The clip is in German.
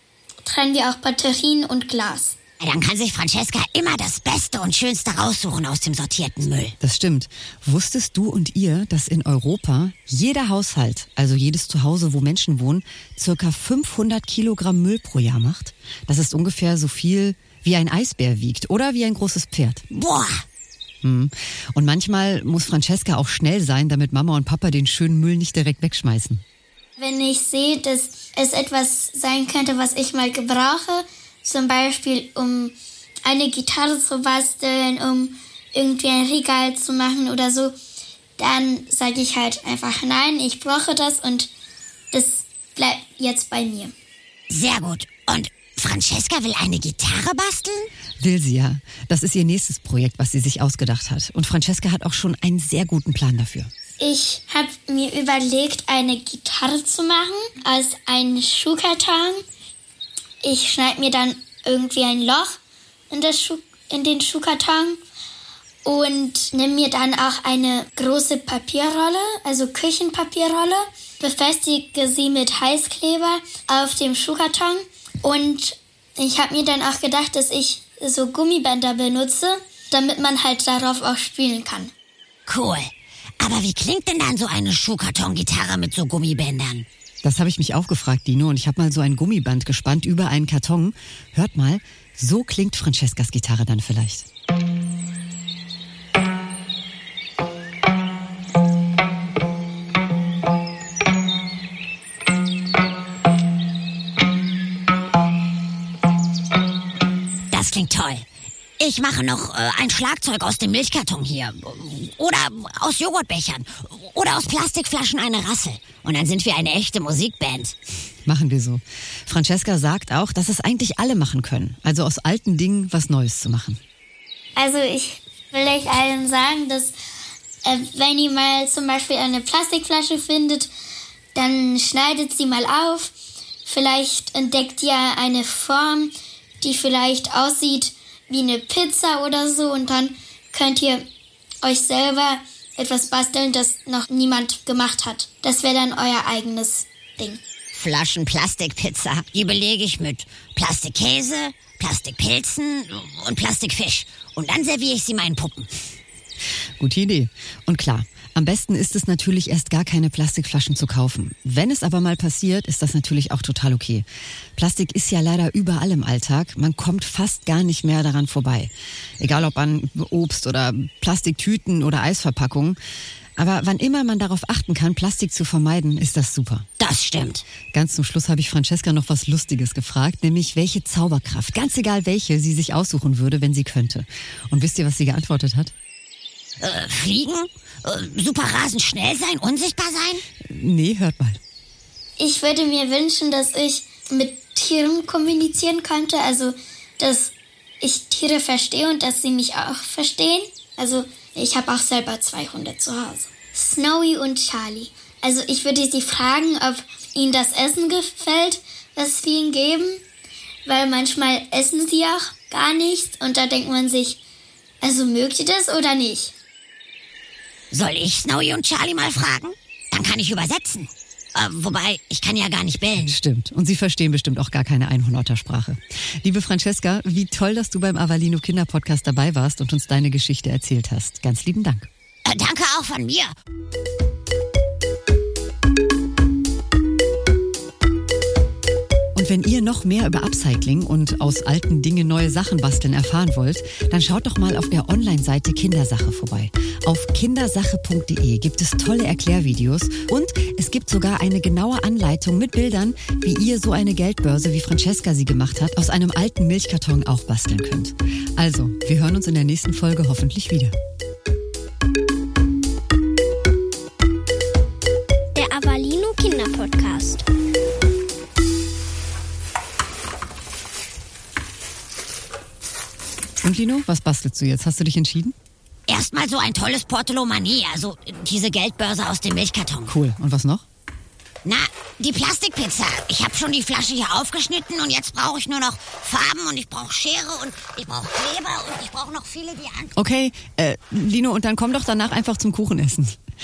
trennen wir auch Batterien und Glas. Dann kann sich Francesca immer das Beste und Schönste raussuchen aus dem sortierten Müll. Das stimmt. Wusstest du und ihr, dass in Europa jeder Haushalt, also jedes Zuhause, wo Menschen wohnen, circa 500 Kilogramm Müll pro Jahr macht? Das ist ungefähr so viel, wie ein Eisbär wiegt oder wie ein großes Pferd. Boah! Hm. Und manchmal muss Francesca auch schnell sein, damit Mama und Papa den schönen Müll nicht direkt wegschmeißen. Wenn ich sehe, dass es etwas sein könnte, was ich mal gebrauche, zum Beispiel um eine Gitarre zu basteln, um irgendwie ein Regal zu machen oder so, dann sage ich halt einfach nein, ich brauche das und das bleibt jetzt bei mir. Sehr gut. Und Francesca will eine Gitarre basteln? Will sie ja. Das ist ihr nächstes Projekt, was sie sich ausgedacht hat. Und Francesca hat auch schon einen sehr guten Plan dafür. Ich habe mir überlegt, eine Gitarre zu machen aus einem Schuhkarton ich schneide mir dann irgendwie ein Loch in, das Schuh, in den Schuhkarton und nehme mir dann auch eine große Papierrolle, also Küchenpapierrolle, befestige sie mit Heißkleber auf dem Schuhkarton und ich habe mir dann auch gedacht, dass ich so Gummibänder benutze, damit man halt darauf auch spielen kann. Cool. Aber wie klingt denn dann so eine Schuhkarton-Gitarre mit so Gummibändern? Das habe ich mich auch gefragt, Dino, und ich habe mal so ein Gummiband gespannt über einen Karton. Hört mal, so klingt Francescas Gitarre dann vielleicht. Ich mache noch äh, ein Schlagzeug aus dem Milchkarton hier. Oder aus Joghurtbechern. Oder aus Plastikflaschen eine Rassel. Und dann sind wir eine echte Musikband. Machen wir so. Francesca sagt auch, dass es eigentlich alle machen können. Also aus alten Dingen was Neues zu machen. Also ich will ich allen sagen, dass äh, wenn ihr mal zum Beispiel eine Plastikflasche findet, dann schneidet sie mal auf. Vielleicht entdeckt ihr eine Form, die vielleicht aussieht wie eine Pizza oder so und dann könnt ihr euch selber etwas basteln, das noch niemand gemacht hat. Das wäre dann euer eigenes Ding. Flaschen Plastikpizza, die belege ich mit Plastikkäse, Plastikpilzen und Plastikfisch. Und dann serviere ich sie meinen Puppen. Gute Idee. Und klar, am besten ist es natürlich erst gar keine Plastikflaschen zu kaufen. Wenn es aber mal passiert, ist das natürlich auch total okay. Plastik ist ja leider überall im Alltag. Man kommt fast gar nicht mehr daran vorbei. Egal ob an Obst oder Plastiktüten oder Eisverpackungen. Aber wann immer man darauf achten kann, Plastik zu vermeiden, ist das super. Das stimmt. Ganz zum Schluss habe ich Francesca noch was Lustiges gefragt, nämlich welche Zauberkraft, ganz egal welche, sie sich aussuchen würde, wenn sie könnte. Und wisst ihr, was sie geantwortet hat? Äh, fliegen? Äh, super rasend schnell sein? Unsichtbar sein? Nee, hört mal. Ich würde mir wünschen, dass ich mit Tieren kommunizieren könnte, also dass ich Tiere verstehe und dass sie mich auch verstehen. Also ich habe auch selber zwei Hunde zu Hause. Snowy und Charlie. Also ich würde sie fragen, ob ihnen das Essen gefällt, was wir ihnen geben. Weil manchmal essen sie auch gar nichts und da denkt man sich, also mögt ihr das oder nicht? Soll ich Snowy und Charlie mal fragen? Dann kann ich übersetzen. Äh, wobei, ich kann ja gar nicht bellen. Stimmt. Und Sie verstehen bestimmt auch gar keine Einhornottersprache. Liebe Francesca, wie toll, dass du beim Avalino Kinderpodcast dabei warst und uns deine Geschichte erzählt hast. Ganz lieben Dank. Äh, danke auch von mir. Wenn ihr noch mehr über Upcycling und aus alten Dingen neue Sachen basteln erfahren wollt, dann schaut doch mal auf der Online-Seite Kindersache vorbei. Auf kindersache.de gibt es tolle Erklärvideos und es gibt sogar eine genaue Anleitung mit Bildern, wie ihr so eine Geldbörse, wie Francesca sie gemacht hat, aus einem alten Milchkarton auch basteln könnt. Also, wir hören uns in der nächsten Folge hoffentlich wieder. Der Avalino Kinderpodcast. Und Lino, was bastelst du jetzt? Hast du dich entschieden? Erstmal so ein tolles Portelomanie, also diese Geldbörse aus dem Milchkarton. Cool. Und was noch? Na, die Plastikpizza. Ich habe schon die Flasche hier aufgeschnitten und jetzt brauche ich nur noch Farben und ich brauche Schere und ich brauche Kleber und ich brauche noch viele, die an. Okay, äh, Lino, und dann komm doch danach einfach zum Kuchenessen.